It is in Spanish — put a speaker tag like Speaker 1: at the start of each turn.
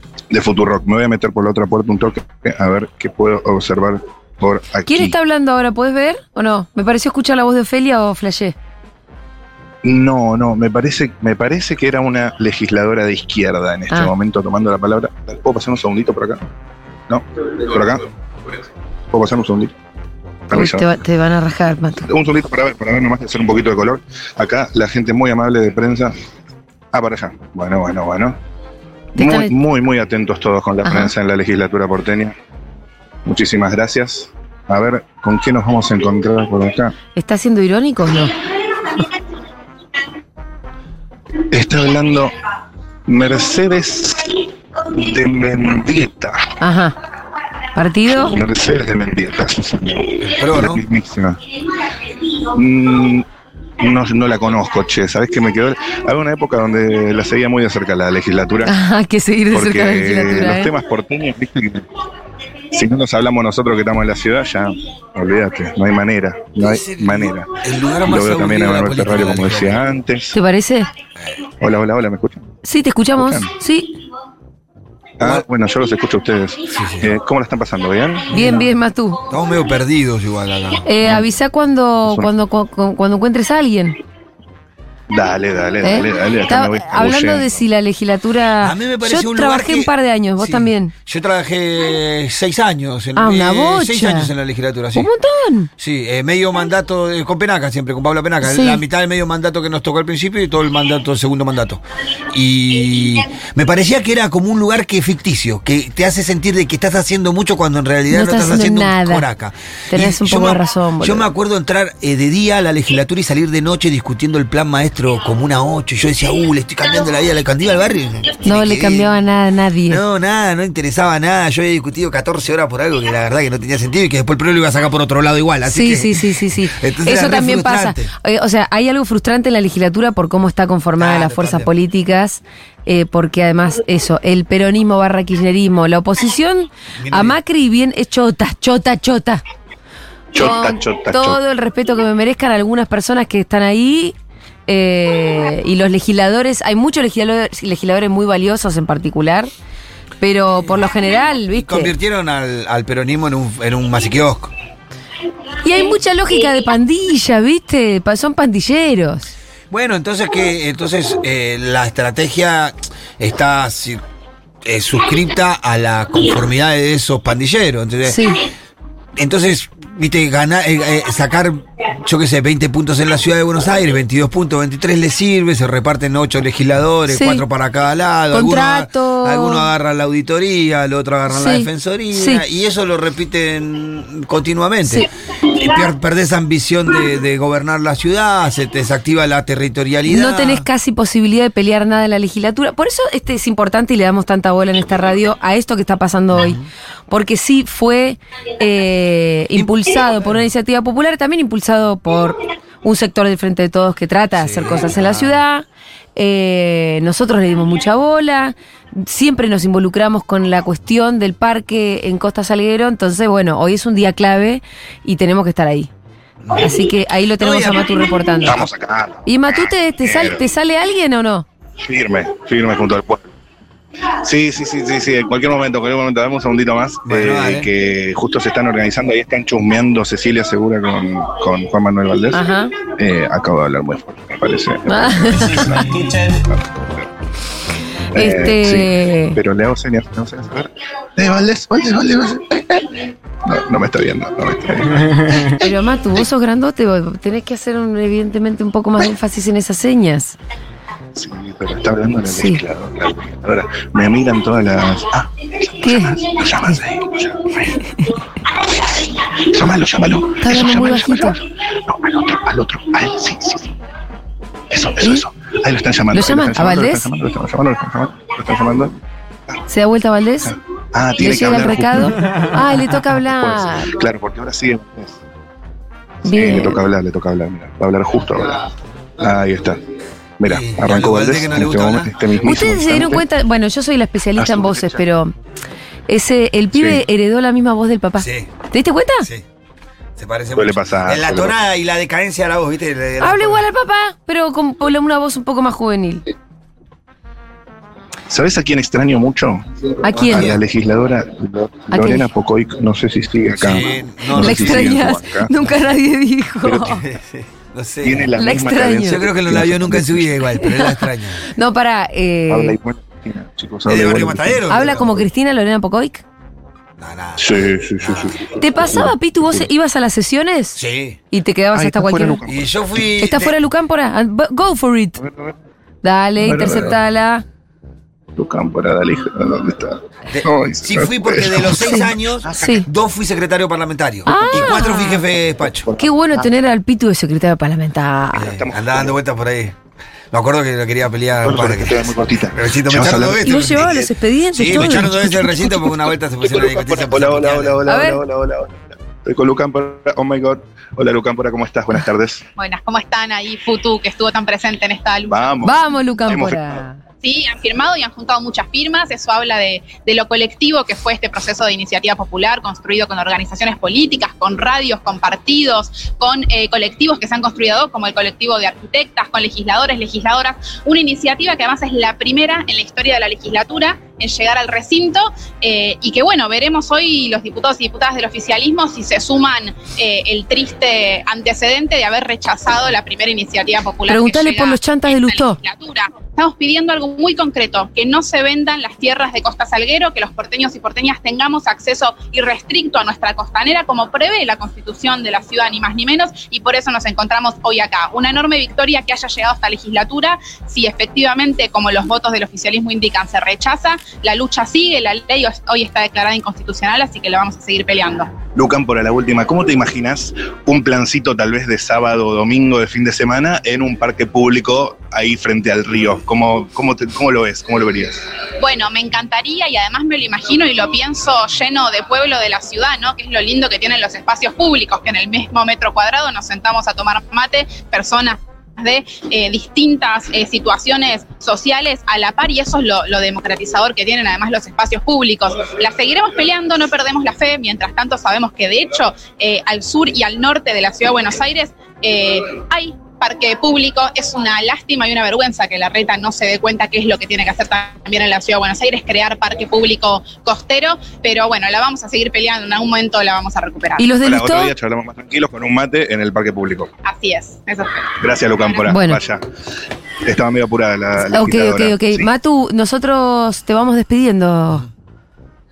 Speaker 1: de Futurock. Me voy a meter por la otra puerta un toque a ver qué puedo observar por aquí.
Speaker 2: ¿Quién está hablando ahora? ¿Puedes ver o no? Me pareció escuchar la voz de Ofelia o flashé.
Speaker 1: No, no, me parece, me parece que era una legisladora de izquierda en este
Speaker 2: Ah.
Speaker 1: momento tomando la palabra. ¿Puedo pasar un segundito por acá? ¿No? ¿Por acá? ¿Puedo pasar un segundito?
Speaker 2: Te, te van a rajar, Mato.
Speaker 1: Un segundito para ver, para ver nomás hacer un poquito de color. Acá la gente muy amable de prensa. Ah, para allá. Bueno, bueno, bueno. Muy, muy, muy atentos todos con la
Speaker 2: Ajá.
Speaker 1: prensa en la legislatura porteña. Muchísimas gracias. A ver, ¿con qué nos vamos a encontrar por acá?
Speaker 2: ¿Está siendo irónico o no?
Speaker 1: Está hablando Mercedes de Mendieta.
Speaker 2: Ajá. ¿Partido?
Speaker 1: Mercedes de Mendieta. La
Speaker 3: ¿no?
Speaker 1: mismísima. Mm, no, no la conozco, che. ¿Sabés que me quedó? Había una época donde la seguía muy de cerca la legislatura.
Speaker 2: Hay que seguir de
Speaker 1: Porque
Speaker 2: cerca la legislatura,
Speaker 1: los
Speaker 2: ¿eh?
Speaker 1: temas porteños, viste que si no nos hablamos nosotros que estamos en la ciudad, ya olvídate, no hay manera, no hay manera.
Speaker 3: El lugar más
Speaker 1: Lo veo también
Speaker 3: aburrido
Speaker 1: a
Speaker 3: de la
Speaker 1: Manuel
Speaker 3: política
Speaker 1: Terrario,
Speaker 3: de la
Speaker 1: como decía antes.
Speaker 2: ¿Te parece?
Speaker 1: Hola, hola, hola, ¿me escuchan?
Speaker 2: Sí, te escuchamos.
Speaker 1: ¿Escuchan?
Speaker 2: Sí.
Speaker 1: Ah, bueno, yo los escucho a ustedes.
Speaker 3: Sí, sí.
Speaker 1: Eh, ¿Cómo la están pasando? ¿Bien?
Speaker 2: Bien, bien, más tú.
Speaker 3: Estamos medio perdidos igual acá.
Speaker 2: Eh, avisa cuando, cuando, cu- cu- cuando encuentres a alguien.
Speaker 1: Dale, dale,
Speaker 2: ¿eh?
Speaker 1: dale, dale. acá
Speaker 2: Estaba
Speaker 1: me voy
Speaker 2: hablando de si la legislatura.
Speaker 3: A mí me parece
Speaker 2: Yo
Speaker 3: un
Speaker 2: trabajé
Speaker 3: que-
Speaker 2: un par de años, vos
Speaker 3: Sí.
Speaker 2: también.
Speaker 3: Yo trabajé seis años. En,
Speaker 2: Ah, una
Speaker 3: eh. Seis años en la legislatura, sí.
Speaker 2: Un montón.
Speaker 3: Sí, eh, medio mandato eh, con Penaca siempre, con Pablo Penaca.
Speaker 2: Sí.
Speaker 3: La mitad del medio mandato que nos tocó al principio y todo el mandato, el segundo mandato. Y me parecía que era como un lugar que ficticio, que te hace sentir de que estás haciendo mucho cuando en realidad
Speaker 2: No
Speaker 3: no,
Speaker 2: estás haciendo
Speaker 3: haciendo
Speaker 2: nada.
Speaker 3: coraca.
Speaker 2: Tenés
Speaker 3: Y
Speaker 2: un poco de razón,
Speaker 3: Yo me acuerdo entrar eh, de día a la legislatura y salir de noche discutiendo el plan maestro como una 8. Y yo decía, uh, le estoy cambiando la vida, le cambiaba al barrio.
Speaker 2: No le cambiaba nada a nadie.
Speaker 3: no, nada, no interesaba nada. Yo había discutido 14 horas por algo que la verdad que no tenía sentido y que después el pueblo lo iba a sacar por otro lado igual. Así
Speaker 2: Sí,
Speaker 3: que-
Speaker 2: sí, sí, sí, sí.
Speaker 3: Entonces
Speaker 2: Eso también pasa.
Speaker 3: frustrante.
Speaker 2: Eh, O sea, hay algo frustrante en la legislatura por cómo está conformada
Speaker 3: Claro,
Speaker 2: las fuerzas
Speaker 3: también.
Speaker 2: políticas, eh, porque además eso, el peronismo barra kirchnerismo, la oposición a Macri bien es chota, chota, chota.
Speaker 1: Chota,
Speaker 2: Con
Speaker 1: chota,
Speaker 2: todo
Speaker 1: chota.
Speaker 2: el respeto que me merezcan algunas personas que están ahí. Eh, y los legisladores, hay muchos legisladores, legisladores muy valiosos en particular, pero por lo general, ¿viste?
Speaker 3: Convirtieron al, al peronismo en un, en un masiquiosco.
Speaker 2: Y hay mucha lógica de pandilla, ¿viste? Son pandilleros.
Speaker 3: Bueno, entonces que entonces eh, la estrategia está eh, suscripta a la conformidad de esos pandilleros. ¿entendés?
Speaker 2: Sí.
Speaker 3: Entonces, viste, ganar, eh, sacar, yo qué sé, 20 puntos en la ciudad de Buenos Aires, 22 puntos, 23 le sirve, se reparten 8 legisladores,
Speaker 2: Sí.
Speaker 3: 4 para cada lado.
Speaker 2: Contrato.
Speaker 3: Algunos, algunos agarran la auditoría, el otro agarran la
Speaker 2: Sí.
Speaker 3: defensoría,
Speaker 2: Sí.
Speaker 3: y eso lo repiten continuamente. Y per- perdés ambición de, de gobernar la ciudad, se te desactiva la territorialidad.
Speaker 2: No tenés casi posibilidad de pelear nada en la legislatura. Por eso este es importante y le damos tanta bola en esta radio a esto que está pasando hoy. Porque sí fue eh, impulsado por una iniciativa popular, también impulsado por un sector del Frente de Todos que trata de hacer cosas en la ciudad. Eh, nosotros le dimos mucha bola. Siempre nos involucramos con la cuestión del parque en Costa Salguero. Entonces, bueno, hoy es un día clave y tenemos que estar ahí. Así que ahí lo tenemos a Matu reportando.
Speaker 1: Estamos acá.
Speaker 2: ¿Y Matú te, te, sal- te sale alguien o no?
Speaker 1: Firme, firme junto al pueblo. Sí, sí, sí, sí, sí, en cualquier momento, en cualquier momento, dame un segundito más,
Speaker 3: Bueno,
Speaker 1: eh, que justo se están organizando, ahí están chusmeando Cecilia Segura con, con Juan Manuel Valdés.
Speaker 2: Ajá.
Speaker 1: Eh, acabo de hablar muy fuerte, me parece.
Speaker 2: Ah.
Speaker 1: Eh,
Speaker 2: Este-
Speaker 1: sí, pero le hago señas, le hago señas, a ver. Eh, Valdés, Valdés, Valdés, Valdés. No, no me está viendo, no me está viendo.
Speaker 2: Pero Matu, vos sos grandote, vos tenés que hacer un- evidentemente un poco más de énfasis en esas señas.
Speaker 1: Sí, pero está hablando la
Speaker 2: Sí.
Speaker 1: legisladora. la legisladora. Me miran todas las. Ah,
Speaker 2: ¿Qué?
Speaker 1: lo llamas ahí. Llámalo, llámalo.
Speaker 2: Está
Speaker 1: Eso,
Speaker 2: hablando muy
Speaker 1: llámalo,
Speaker 2: bajito.
Speaker 1: llámalo. No, al otro, al otro. A él, sí, sí, sí. Eso, eso, eso. Ahí lo están llamando.
Speaker 2: ¿Lo
Speaker 1: ahí
Speaker 2: llaman?
Speaker 1: están
Speaker 2: ¿A
Speaker 1: llamando, lo
Speaker 2: Valdés?
Speaker 1: están llamando, Lo están llamando, lo están llamando. Lo están llamando.
Speaker 2: ¿Se da vuelta Valdés?
Speaker 1: Ah,
Speaker 2: ¿Le
Speaker 1: tiene que
Speaker 2: llega el
Speaker 1: hablar.
Speaker 2: recado? Ah, le toca hablar.
Speaker 1: Pues, claro, porque ahora sigue. Sí,
Speaker 2: Bien.
Speaker 1: le toca hablar, le toca hablar. Mira, va a hablar justo ahora. Ahí está. Mira,
Speaker 3: Sí,
Speaker 1: arrancó
Speaker 3: Valdés no
Speaker 1: este este
Speaker 2: Ustedes se dieron cuenta, bueno, yo soy la especialista
Speaker 1: A
Speaker 2: en voces,
Speaker 1: derecha.
Speaker 2: pero ese, el pibe
Speaker 1: Sí.
Speaker 2: heredó la misma voz del papá.
Speaker 3: Sí,
Speaker 2: ¿Te diste cuenta?
Speaker 3: sí. Se parece
Speaker 1: Suele
Speaker 3: mucho.
Speaker 1: pasar,
Speaker 3: En la
Speaker 1: suele
Speaker 3: tonada y la decadencia de la voz, ¿viste? De la-
Speaker 2: Habla igual al papá, pero con una voz un poco más juvenil.
Speaker 1: ¿Sabes a quién extraño mucho?
Speaker 2: ¿A
Speaker 1: A
Speaker 2: quién?
Speaker 1: la legisladora Lo-
Speaker 2: ¿A
Speaker 1: Lorena? Pocoic, no sé si sigue acá.
Speaker 3: Sí, no,
Speaker 1: No
Speaker 2: la
Speaker 1: sé si
Speaker 2: extrañas. Nunca nadie dijo.
Speaker 1: Pero
Speaker 3: No sé.
Speaker 1: Tiene la,
Speaker 2: La
Speaker 1: misma
Speaker 2: extraño.
Speaker 1: cadencia
Speaker 3: Yo creo que no la vio nunca en su vida igual, pero él la extraña.
Speaker 2: No, para. eh,
Speaker 1: Habla igual Cristina, chicos.
Speaker 3: ¿Es
Speaker 1: habla igual.
Speaker 3: Matadero?
Speaker 2: ¿Habla como Cristina Lorena Pocoic?
Speaker 3: No, nada.
Speaker 1: Sí, sí, sí, sí.
Speaker 2: ¿Te pasaba, Pitu, vos ibas a las sesiones?
Speaker 3: Sí.
Speaker 2: Y te quedabas
Speaker 1: Ay,
Speaker 2: hasta cualquier.
Speaker 3: Y yo fui.
Speaker 2: ¿Está
Speaker 3: de-
Speaker 2: fuera Lucámpora? Go for it.
Speaker 1: A ver, a ver.
Speaker 2: Dale, interceptala.
Speaker 1: Tu cámpora, dale, hija, ¿dónde está?
Speaker 3: de- sí fui porque de los seis años,
Speaker 2: Sí.
Speaker 3: dos fui secretario parlamentario.
Speaker 2: Ah.
Speaker 3: Y cuatro fui jefe de despacho.
Speaker 2: Qué bueno tener al Pitu de secretario parlamentario.
Speaker 3: Eh, andaba dando vueltas por ahí. Me acuerdo que lo quería pelear.
Speaker 1: Bueno,
Speaker 3: para que-
Speaker 1: queda muy cortita.
Speaker 3: Recinto, me echaron dos veces.
Speaker 2: Vos llevabas los expedientes,
Speaker 3: Sí,
Speaker 2: todo.
Speaker 3: me echaron dos veces del recinto porque una vuelta se pusieron a discutir.
Speaker 1: Hola, hola, hola, hola, hola, hola, hola. Estoy con Lucámpora. Oh my god. Hola, Lucámpora, ¿cómo estás? Buenas tardes.
Speaker 4: Buenas, ¿cómo están ahí, Futu, que estuvo tan presente en esta lucha?
Speaker 1: Vamos.
Speaker 2: Vamos, Lucámpora.
Speaker 4: Sí, han firmado y han juntado muchas firmas. Eso habla de, lo colectivo que fue este proceso de iniciativa popular, construido con organizaciones políticas, con radios, con partidos, con eh, colectivos que se han construido, como el colectivo de arquitectas, con legisladores, legisladoras. Una iniciativa que además es la primera en la historia de la legislatura en llegar al recinto eh, y que bueno, veremos hoy los diputados y diputadas del oficialismo si se suman eh, el triste antecedente de haber rechazado la primera iniciativa popular.
Speaker 2: Preguntale por los chantas de Lustó.
Speaker 4: Estamos pidiendo algo muy concreto, que no se vendan las tierras de Costa Salguero, que los porteños y porteñas tengamos acceso irrestricto a nuestra costanera, como prevé la constitución de la ciudad, ni más ni menos, y por eso nos encontramos hoy acá. Una enorme victoria que haya llegado a esta legislatura, si efectivamente, como los votos del oficialismo indican, se rechaza, la lucha sigue, la ley hoy está declarada inconstitucional, así que la vamos a seguir peleando.
Speaker 1: Lucámpora, la última. ¿Cómo te imaginas un plancito tal vez de sábado o domingo de fin de semana en un parque público ahí frente al río? ¿Cómo, cómo, te- cómo lo ves? ¿Cómo lo verías?
Speaker 4: Bueno, me encantaría y además me lo imagino y lo pienso lleno de pueblo de la ciudad, ¿no? Que es lo lindo que tienen los espacios públicos, que en el mismo metro cuadrado nos sentamos a tomar mate, personas de eh, distintas eh, situaciones sociales a la par y eso es lo, democratizador que tienen además los espacios públicos. La seguiremos peleando, no perdemos la fe, mientras tanto sabemos que de hecho eh, al sur y al norte de la ciudad de Buenos Aires hay parque público. Es una lástima y una vergüenza que la reta no se dé cuenta qué es lo que tiene que hacer también en la ciudad de Buenos Aires, crear parque público costero, pero bueno, la vamos a seguir peleando, en algún momento la vamos a recuperar.
Speaker 2: ¿Y los de
Speaker 1: Para otro día charlamos más tranquilos con un mate en el parque público.
Speaker 4: Así es, eso es.
Speaker 1: Gracias, Lucámpora.
Speaker 2: Bueno.
Speaker 1: Vaya. Estaba medio apurada la, la
Speaker 2: Ok, ok, ok.
Speaker 1: Sí.
Speaker 2: Matu, nosotros te vamos despidiendo.